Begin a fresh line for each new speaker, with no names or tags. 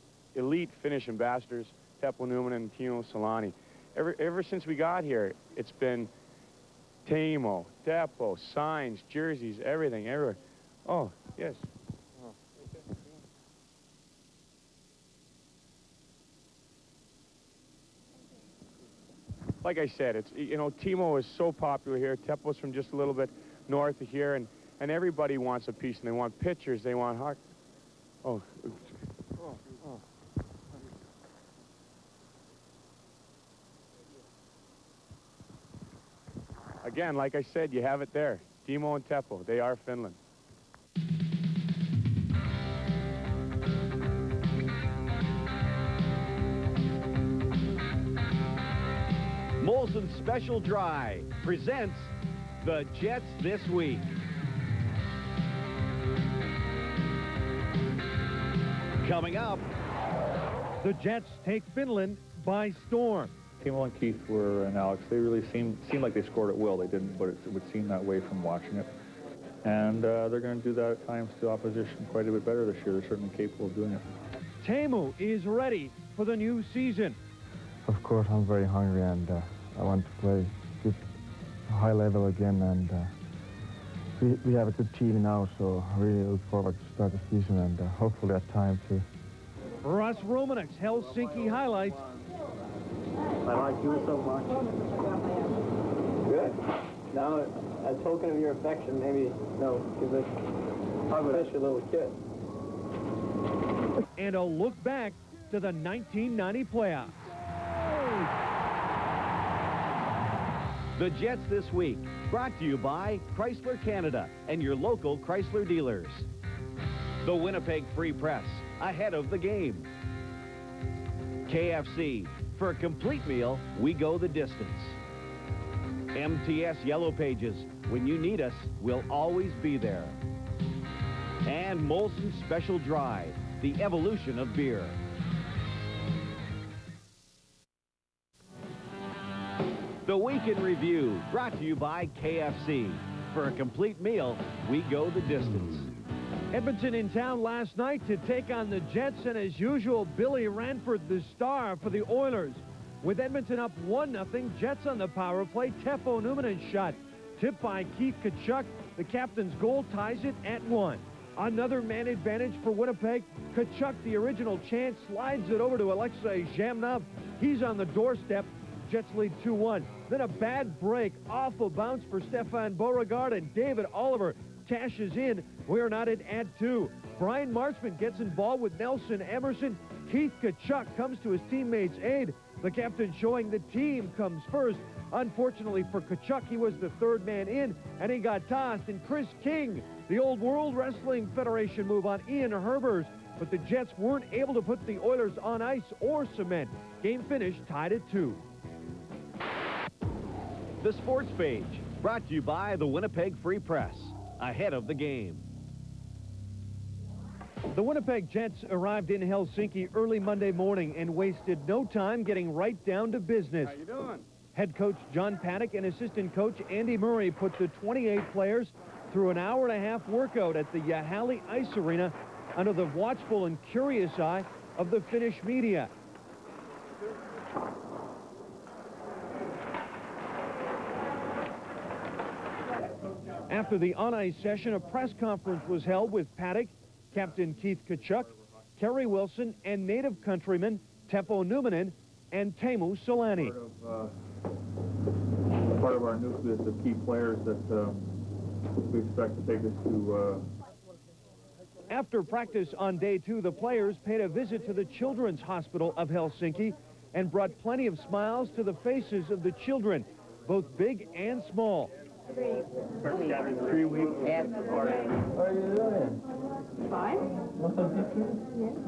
elite Finnish ambassadors, Teppo Numminen and Teemu Selanne. Ever, ever since we got here, it's been Teemu, Teppo, signs, jerseys, everything, everywhere. Oh, yes. Like I said, it's you know Teemu is so popular here. Teppo's from just a little bit north of here, and and everybody wants a piece, and they want pictures, they want heart. Oh. oh, oh. Again, like I said, you have it there. Teemu and Teppo, they are Finland.
Molson Special Dry presents the Jets this week. Coming up,
the Jets take Finland by storm.
Teemu and Keith were and Alex, they really seemed seemed like they scored at will. They didn't, but it, it would seem that way from watching it. And uh, they're going to do that at times to opposition quite a bit better this year. They're certainly capable of doing it.
Teemu is ready for the new season.
Of course, I'm very hungry and uh, I want to play good high level again and uh, we, we have a good team now so I really look forward to start the season and uh, hopefully at time to.
Russ Romaniuk's Helsinki highlights.
I like you so much. Good. Now, a token of your affection, maybe, no, give it, I'm a little kid.
And a look back to the 1990 playoffs.
The Jets this week, brought to you by Chrysler Canada and your local Chrysler dealers. The Winnipeg Free Press, ahead of the game. KFC, for a complete meal, we go the distance. MTS Yellow Pages, when you need us, we'll always be there. And Molson Special Dry, the evolution of beer. Week in Review, brought to you by KFC. For a complete meal, we go the distance.
Edmonton in town last night to take on the Jets, and as usual, Billy Ranford, the star for the Oilers. With Edmonton up 1-0, Jets on the power play, Teppo Numminen shot. Tipped by Keith Tkachuk, the captain's goal ties it at one. Another man advantage for Winnipeg. Tkachuk, the original chance, slides it over to Alexei Zhamnov. He's on the doorstep. Jets lead 2-1. Then a bad break, awful bounce for Stefan Beauregard, and David Oliver cashes in. We're not at at two. Bryan Marchment gets involved with Nelson Emerson. Keith Tkachuk comes to his teammates' aid. The captain showing the team comes first. Unfortunately for Tkachuk, he was the third man in, and he got tossed. And Kris King, the old World Wrestling Federation move on Ian Herbers, but the Jets weren't able to put the Oilers on ice or cement. Game finished tied at two.
The Sports Page, brought to you by the Winnipeg Free Press, ahead of the game.
The Winnipeg Jets arrived in Helsinki early Monday morning and wasted no time getting right down to business.
How you doing?
Head coach John Paddock and assistant coach Andy Murray put the 28 players through an hour and a half workout at the Jäähalli Ice Arena under the watchful and curious eye of the Finnish media. After the on-ice session, a press conference was held with Paddock, Captain Keith Tkachuk, Kerry Wilson, and native countryman Teppo Numminen and Teemu Selanne.
Part of, uh, part of our nucleus of key players that um, we expect to take us to uh,
after practice on day two, the players paid a visit to the Children's Hospital of Helsinki and brought plenty of smiles to the faces of the children, both big and small.
Three. Three weeks.
How are you doing?
Fine.
Want some pictures?
Yes.